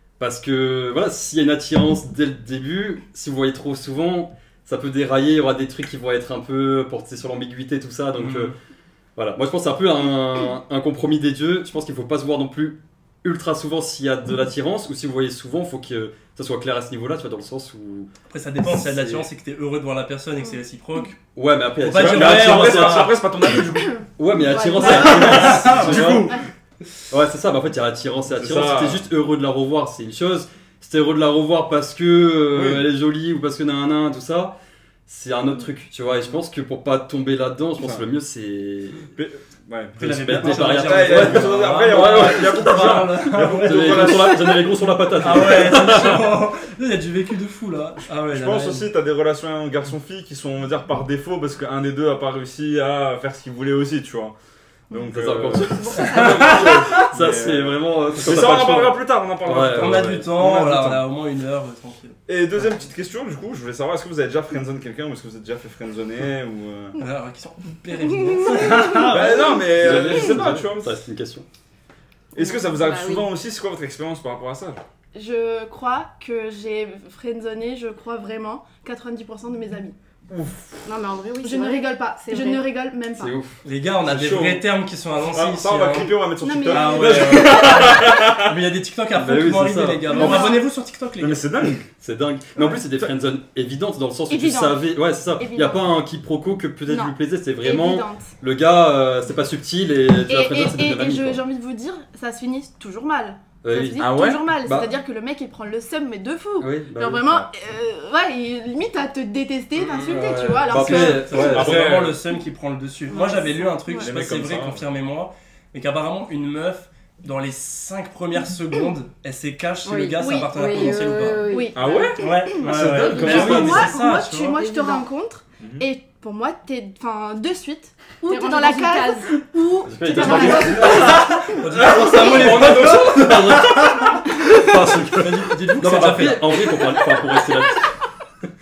Parce que, voilà, s'il y a une attirance dès le début, si vous voyez trop souvent, ça peut dérailler, il y aura des trucs qui vont être un peu portés sur l'ambiguïté, tout ça. Donc, Mhm. euh, voilà, moi je pense que c'est un peu un, un compromis des dieux. Je pense qu'il faut pas se voir non plus ultra souvent s'il y a Mm. de l'attirance, ou si vous voyez souvent, faut que ça soit clair à ce niveau-là, tu vois, dans le sens où. Après, ça dépend. Si elle C'est- l'attirance, c'est que t'es heureux de voir la personne et que c'est réciproque. Mmh. Ouais, mais après, Faut pas attira- dire, mais ouais, attirance, après, ouais, c'est c'est pas, ça- après, c'est pas ton ami, du coup. Ouais, mais Ouais. attirance, Ouais. c'est attirance. Du tu vois. coup. Ouais, c'est ça, mais en fait, il y a l'attirance et C'est l'attirance. ça. Si t'es juste heureux de la revoir, c'est une chose. Si t'es heureux de la revoir parce que euh, Oui. elle est jolie ou parce que nanana, tout ça, c'est un autre truc, tu vois. Et je pense que pour pas tomber là-dedans, je pense Ça. que le mieux c'est. Ouais. Après, il avait Respecter bien par entendu Après, il y dire, a- ouais, voilà. après, il y a- Ouais, il y a beaucoup de gens. Voilà. beaucoup de J'en ai les Voilà. gros sur la- j'en ai les gros sur la patate. Ah ouais, c'est chiant. Il y a du vécu de fou là. Ah ouais, Je la pense haine. aussi, t'as des relations garçon-fille qui sont, on va dire, par défaut, parce qu'un des deux a pas réussi à faire ce qu'il voulait aussi, tu vois. Donc, Ça, c'est euh, encore dépend. C'est pour ça que ça dépend. Ça, Mais, c'est euh, vraiment. euh, Mais quand ça, on t'as pas en le choix. parlera plus tard, on en parlera Ouais, plus tard. On a du temps, On a du voilà, temps. on a au moins une heure euh, tranquille. Et deuxième petite question, du coup, je voulais savoir, est-ce que vous avez déjà friendzone quelqu'un ou est-ce que vous êtes déjà fait friendzoner ou... euh, Alors, qui sont hyper évidentes. Bah non, mais Désolé, euh, je sais pas, tu vois. Ça, c'est une question. Est-ce que ça vous arrive Bah oui. souvent aussi C'est quoi votre expérience par rapport à Ah, ça Je crois que j'ai friendzoné, je crois vraiment, 90% de mes amis. Non, mais en vrai, oui, Je c'est ne vrai. rigole pas, C'est je vrai. ne rigole même pas. C'est hein. ouf. Les gars, on a C'est des chaud. vrais termes qui sont avancés Ah, ici. Ça, on va hein. clipper, on va mettre sur Non, mais- TikTok. Ah ouais. Non, je- Mais il y a des TikTok à Bah fond oui, qui vont c'est arriver, ça. les gars. Non, Bon, mais- abonnez-vous sur TikTok, les Non, gars. mais c'est dingue C'est dingue. Mais en plus, c'est des friendzones évidentes dans le sens où tu Évident. savais. Ouais, c'est ça. Il n'y a Évident. pas un quiproquo que peut-être Non. lui plaisait. C'est vraiment. Évidente. Le gars, euh, c'est pas subtil et tu Et, la friendzone, c'est et- et- devenu un et ami, je- quoi. Euh, j'ai envie de vous dire, ça se finit toujours mal. Ça Oui. se finit Ah ouais toujours mal. Bah. C'est-à-dire que le mec, il prend le seum, mais de fou. Oui, bah Genre oui. vraiment, euh, ouais, il- limite à te détester, t'insulter, Ouais. tu vois. Alors Bah que. après, Ça, ouais, c'est après- vraiment le seum qui prend le dessus. Moi, j'avais lu un truc, je sais Les pas si mecs c'est comme vrai, ça. confirmez-moi, mais qu'apparemment, une meuf, dans les 5 premières secondes, elle se cache si le Oui. gars, c'est un Oui, partenaire Oui, euh, potentiel ou pas. oui, oui. Oui. Ah ouais Ouais, ouais, c'est ouais. dingue, Mais comment oui, ça pour mais moi, c'est moi, ça, tu tu, vois. moi, je te Évident. rencontre Mmh. Mhm. et pour moi, t'es. Enfin, de suite, ou T'es t'es rentré dans la une case, ou. Parce que t'es les deux dans sont la- On dit pas forcément les On a d'autres choses Dites- Dites-vous que à dire. Non, c'est mais déjà après, fait. hein. en vrai, pour, parler- enfin, pour rester là-dessus,